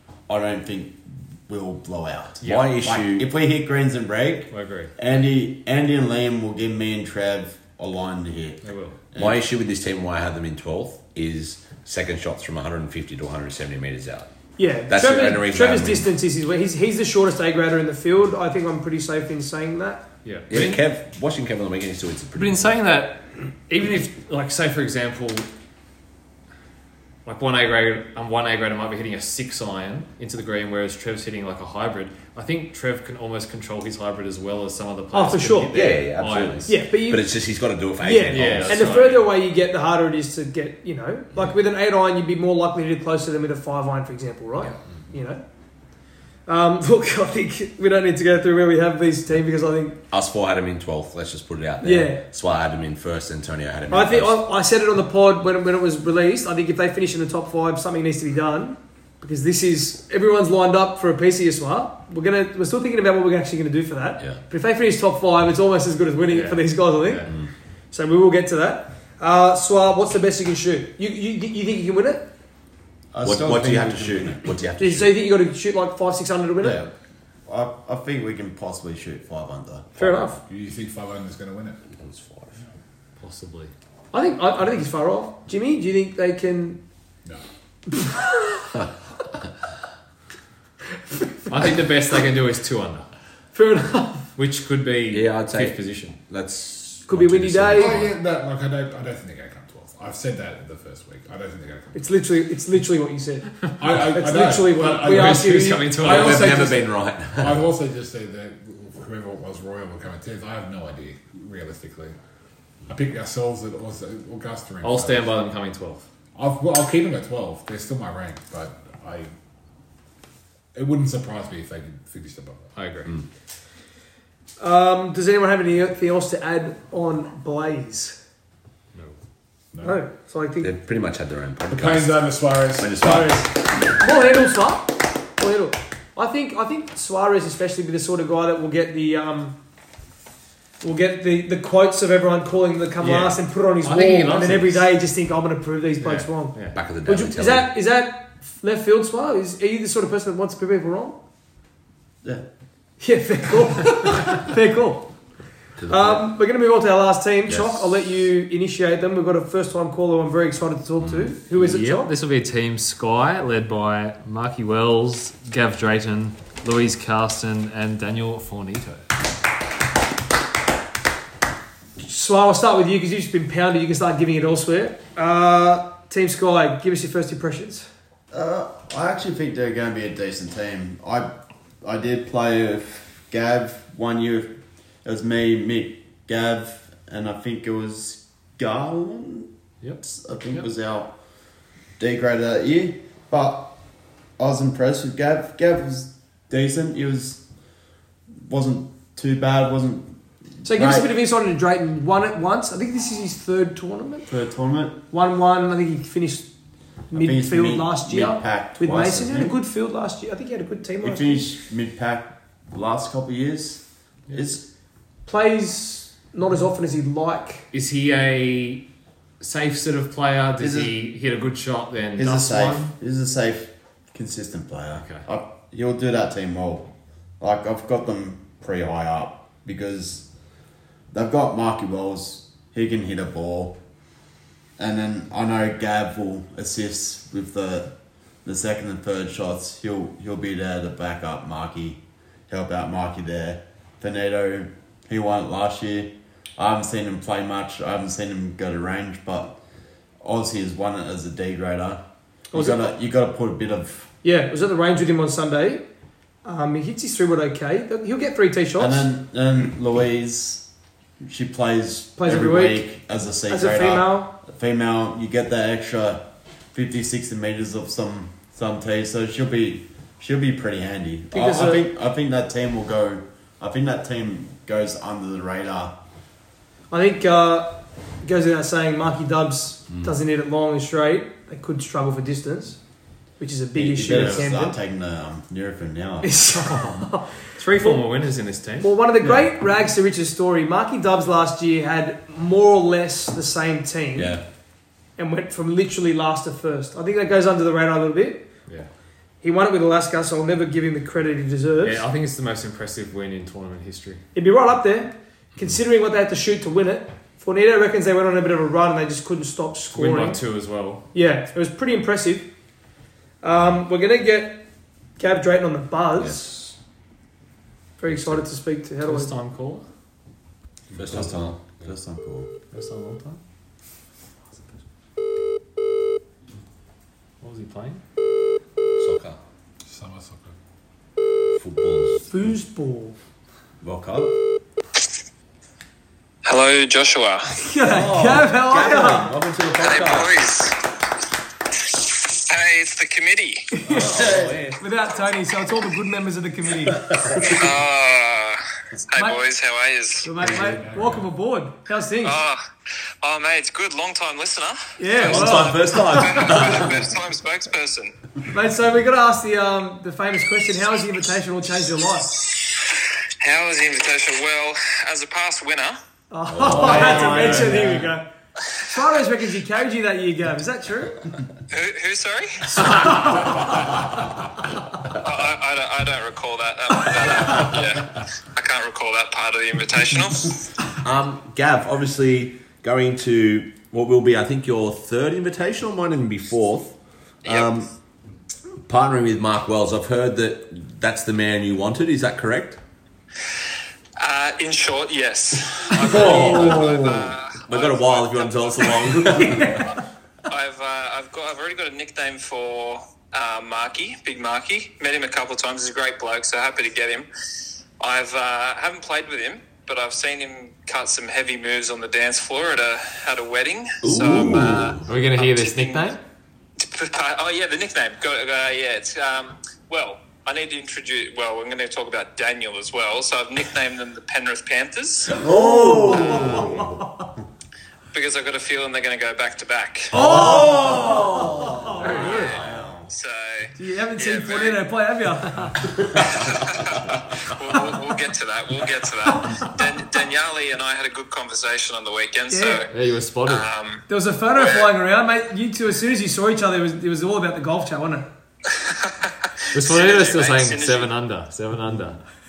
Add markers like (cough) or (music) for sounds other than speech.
I don't think we'll blow out. Yeah. my Like, issue. if we hit greens in reg, I agree. Andy, Andy and Liam will give me and Trev a line to hit. They will. My issue with this team, why I had them in 12th, is second shots from 150 to 170 metres out. Yeah, That's the only Trevor, reason Trevor's I'm- distance is his. He's he's the shortest A grader in the field. I think I'm pretty safe in saying that. Yeah. Yeah, But in- Kev, watching Kev on the weekend, he still hits a But pretty in saying that, even if, like, say for example, like one A grade, um, one A grader might be hitting a six iron into the green, whereas Trev's hitting like a hybrid. I think Trev can almost control his hybrid as well as some other players. Oh, for can sure. hit their Yeah, yeah, absolutely. irons. Yeah, but you, But it's just he's got to do it for 18 yeah, holes. yeah, and that's the right. further away you get, the harder it is to get. You know, like with an eight iron, you'd be more likely to do closer than with a five iron, for example, right? You know. Um, (laughs) look, I think we don't need to go through where we have these teams because I think Us four had him in 12th. Let's just put it out there. Yeah. Swa had him in first. Antonio had him in I think first. I, I said it on the pod when, when it was released. I think if they finish in the top five, something needs to be done because this is everyone's lined up for a PCSR. We're gonna we're still thinking about what we're actually gonna do for that. Yeah. But if they finish top five, it's almost as good as winning it Yeah. for these guys. I think. Yeah. So we will get to that. Uh, Swab, what's the best you can shoot? You, you, you think you can win it? I what, still what do think you have we to can shoot? win it. What do you have So to you shoot? think you got to shoot like five, six hundred to win it? Yeah. I, I think we can possibly shoot five under. Fair enough. You think five is going to win it? It's five. Possibly. I think I, I don't think he's far off. Jimmy, do you think they can? No. I think the best they can do is two under, Fair enough. (laughs) which could be Yeah, I'd say- fifth position. That's Could be not too windy dissimilar. day. Oh yeah, no, like I don't, I don't think they're going to come twelfth. I've said that the first week. I don't think they're going to come. It's literally it's literally what you said. I, I, It's I know, literally but what I- we I- asked you. Who's coming to I it? We've also never just- (laughs) been right. I've also just said that whoever it was, Royal will come in tenth. I have no idea, realistically. I picked ourselves at also Augusta. and- I'll stand by them coming twelfth. I've, well, I'll keep them at twelve. They're still my rank, but I. It wouldn't surprise me if they could finish above that. I agree. Um, does anyone have anything else to add on Blaze? No. No. So I think They've pretty much had their own The pain's podcast. over Suarez. When it's Well handled, Swa. Well handled. I think I think Suarez especially be the sort of guy that will get the um, will get the, the quotes of everyone calling him to come Yeah. last and put it on his I wall, think he and loves then every this. day just think I'm going to prove these blokes Yeah. wrong. Yeah. Back of the day. Would you, we is tell that is that left field, Swa? Is are you the sort of person that wants to prove people wrong? Yeah. Yeah, fair call. fair call. (laughs) them to the- Um, we're going to move on to our last team. Yes. Chock, I'll let you initiate them. We've got a first time caller I'm very excited to talk to. Who is it, Yep, Chock? This will be Team Sky, led by Marky Wells, Gav Drayton, Louise Carsten, and Daniel Fornito. So I'll start with you because you've just been pounded. You can start giving it elsewhere. Uh, Team Sky, give us your first impressions. Uh, I actually think they're going to be a decent team. I I did play with Gav one year. It was me, Mick, Gav, and I think it was Garland. Yep. I think was our D grade of that year. But I was impressed with Gav. Gav was decent. He was wasn't too bad. wasn't So give us a Right. bit of insight into Drayton. Won it once. I think this is his third tournament. for a tournament. One one. I think he finished I think it's midfield mid- last year mid-pack with twice, Mason. He isn't had a it? good field last year. I think he had a good team He last year. finished mid pack last couple of years. It's Plays not as often as he'd like. Is he a safe sort of player? Does Is it- he hit a good shot then? he's a dust safe. one? He's a safe, consistent player. Okay. I, he'll do that team well. Like I've got them pretty high up because they've got Marky Wells. He can hit a ball, and then I know Gav will assist with the the second and third shots. He'll he'll be there to back up Marky, help out Marky there. Finito, he won it last year. I haven't seen him play much. I haven't seen him go to range, but Aussie has won it as a D grader. You Was it- gotta you gotta put a bit of Yeah, I was at the range with him on Sunday. Um, he hits his three wood okay. He'll get three tee shots. And then then Louise, she plays Plays every week. as a C As a grader. female. female, you get that extra 50, 60 meters of some some tea, so she'll be she'll be pretty handy. I, Because, I uh, think I think that team will go I think that team goes under the radar. I think uh, it goes without saying, Marky Dubs Hmm. doesn't hit it long and straight. They could struggle for distance, which is a big You issue better at start Camden. (laughs) taking the um, Nurofen now. Three former winners in this team. Well, one of the great rags to riches story, Marky Dubs last year had more or less the same team yeah, and went from literally last to first. I think that goes under the radar a little bit. Yeah. He won it with Alaska, so I'll never give him the credit he deserves. Yeah, I think it's the most impressive win in tournament history. It'd be right up there, considering what they had to shoot to win it. Fornito reckons they went on a bit of a run and they just couldn't stop To win by scoring. two as well. Yeah, it was pretty impressive. Um, we're going to get Gab Drayton on the buzz. Yes. Very excited to speak to Hedlund. First time caller. First first time. time, first time call. First time, long time. What was he playing? Soccer. Summer soccer. Football's Foosball. World Cup. Hello, Joshua. Gab, how are ya? Gavin, welcome to the Hey, podcast. boys. Hey, it's the committee. Without Tony, so it's all the good members of the (laughs) committee. Ah, hey, Mate. boys, how are yous? So, mate, mate, welcome aboard. How's things? Uh, Oh, oh, mate, it's good. Long time (laughs) listener. yeah, First well, time, first (laughs) time. First time spokesperson. mate. So we got to ask the um, the famous question: How has the invitation all changed your life? (laughs) How was the invitation? Well, as a past winner, Oh, I had to mention. Here we go. Spiders reckons he carried you that year, Gab. Is that true? who, who sorry? I, I, I, don't, I don't recall that. Um, uh, yeah, I can't recall that part of the invitational. Um, Gav, obviously going to what will be, I think, your third invitational, might even be fourth. Um, partnering with Mark Wells, I've heard that that's the man you wanted. Is that correct? Uh, in short, yes. Oh. (laughs) We've got a while if you want to tell us along. I've uh, I've got I've already got a nickname for uh, Marky, Big Marky. Met him a couple of times. He's a great bloke, so happy to get him. I've uh, haven't played with him, but I've seen him cut some heavy moves on the dance floor at a at a wedding. So I'm, uh, Are we going to hear this tipping- nickname? (laughs) oh yeah, the nickname. Go, uh, yeah, it's um, well. I need to introduce. Well, I'm going to talk about Daniel as well. So I've nicknamed them the Penrith Panthers (laughs) because I've got a feeling they're going to go back to back. Oh, so Oh, You haven't Yeah, seen mate. Fornito play, have you? we'll, we'll, we'll get to that. We'll get to that. Dan- Daniele and I had a good conversation on the weekend, so Yeah, you were spotted. um, There was a photo flying around, mate. You two, as soon as you saw each other, it was it was all about the golf chat, wasn't it? This one is still synergy, mate, saying synergy. seven under, seven under.